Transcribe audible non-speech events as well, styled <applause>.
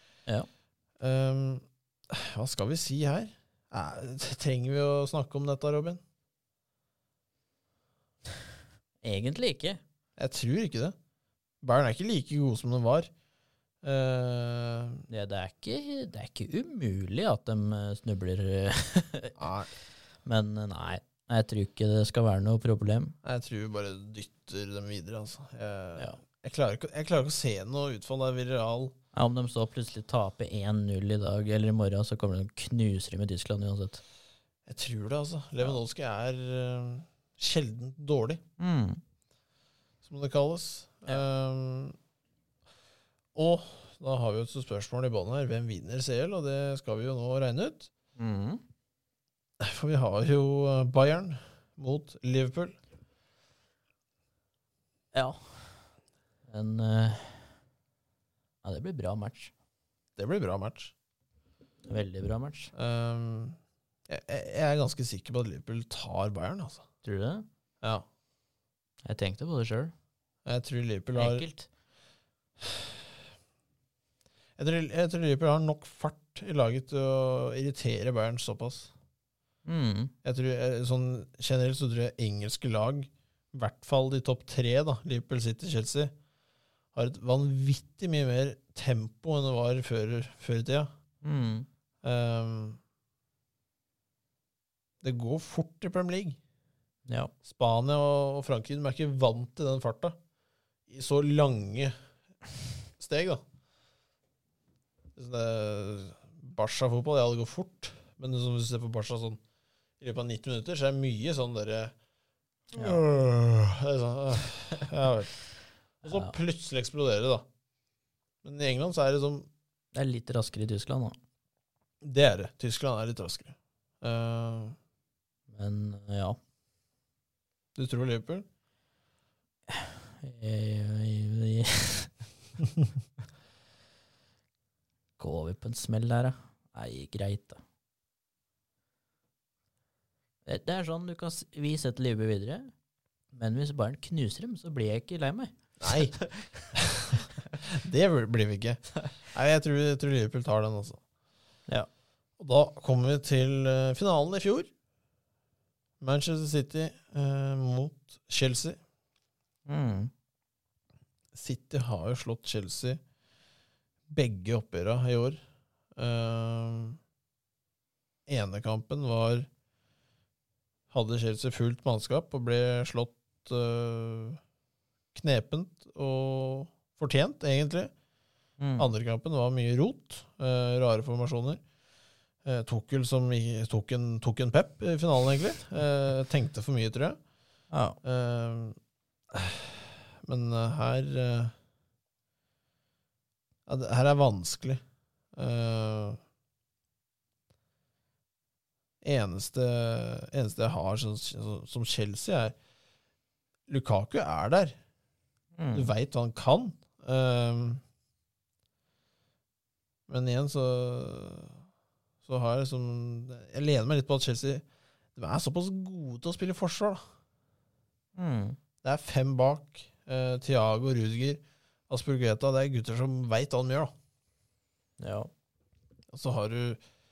Ja. Ehm, hva skal vi si her? Eh, Trenger vi å snakke om dette, Robin? Egentlig ikke. Jeg tror ikke det. Bayern er ikke like gode som de var. Eh, Det, det, er, ikke, det er ikke umulig at de eh, snubler, <laughs> nei, men eh, nei. Jeg tror ikke det skal være noe problem. jeg tror vi bare dytter dem videre, altså. Jeg, Ja. jeg, klarer, ikke, jeg klarer ikke å se noe utfall der Villarreal Ja, Om de så plutselig taper 1-0 i dag eller i morgen, så kommer de og knuser dem i Tyskland uansett. Jeg tror det, altså. Lewandowski er uh, sjelden dårlig, Mm. som det kalles. Eh, og da har vi jo et spørsmål i bånn her. Hvem vinner CL? Og det skal vi jo nå regne ut. Mm. For vi har jo eh, Bayern mot Liverpool. Ja. En eh, Ja, det blir bra match. Det blir bra match. Veldig bra match. Um, jeg, jeg jeg er ganske sikker på at Liverpool tar Bayern, altså. Tror du det? Ja. Jeg tenkte på det sjøl. Jeg tror Liverpool har, jeg Enkelt. tror, jeg tror Liverpool har nok fart i laget til å irritere Bayern såpass. Mm. Jeg tror, eh, sånn, generelt så tror jeg engelske lag, i hvert fall de topp tre, da, Liverpool, City, Chelsea, har et vanvittig mye mer tempo enn det var før, før i tida. Mm. Um, det går fort i Premier League. Ja. Spania og og Frankrike de er ikke vant til den farta i så lange steg, da. Så det Barca-fotball, ja, det går fort, men som du ser på Barca sånn i løpet av 90 minutter, så er det mye sånn derre Ja. Øh, det er sånn, øh, ja vel. Og så Ja. plutselig eksploderer det, da. Men i England så er det sånn Det er litt raskere i Tyskland, da. Det er det. Tyskland er litt raskere. Eh, Men eh, ja. du tror Liverpool? Jeg- jeg- jeg- <laughs> Går vi på en smell her, da? Nei, greit, da. Det det er sånn du kan s- Vi setter livet videre, men hvis Bayern knuser dem, så blir jeg ikke lei meg. Nei. <laughs> det blir vi ikke. Nei, jeg tror, jeg tror Liverpool tar den, altså. Ja. Og da kommer vi til eh, finalen i fjor. Manchester City eh, mot Chelsea. Mm. City har jo slått Chelsea begge oppgjøra i år. Uh, ene kampen var Hadde Chelsea fullt mannskap og ble slått eh, knepent og fortjent, egentlig. Mm. Andre kampen var mye rot, eh, rare formasjoner. Uh, Tukkel som i- tok en, tok en pep i finalen, egentlig. Eh, tenkte for mye, tror jeg. Ja. Eh, Men eh, her eh, ja, det- Her er vanskelig. Eh, eneste, eneste jeg har som, som Chelsea, er Lukaku er der. Mm. Du veit hva han kan. Eh, men igjen så Så har jeg liksom Jeg lener meg litt på at Chelsea De er såpass gode til å spille forsvar, da. Mm. Det er fem bak. Eh, Thiago, Rudiger, Aspergueta. Det er gutter som veit hva de gjør. da. Ja. Og så har du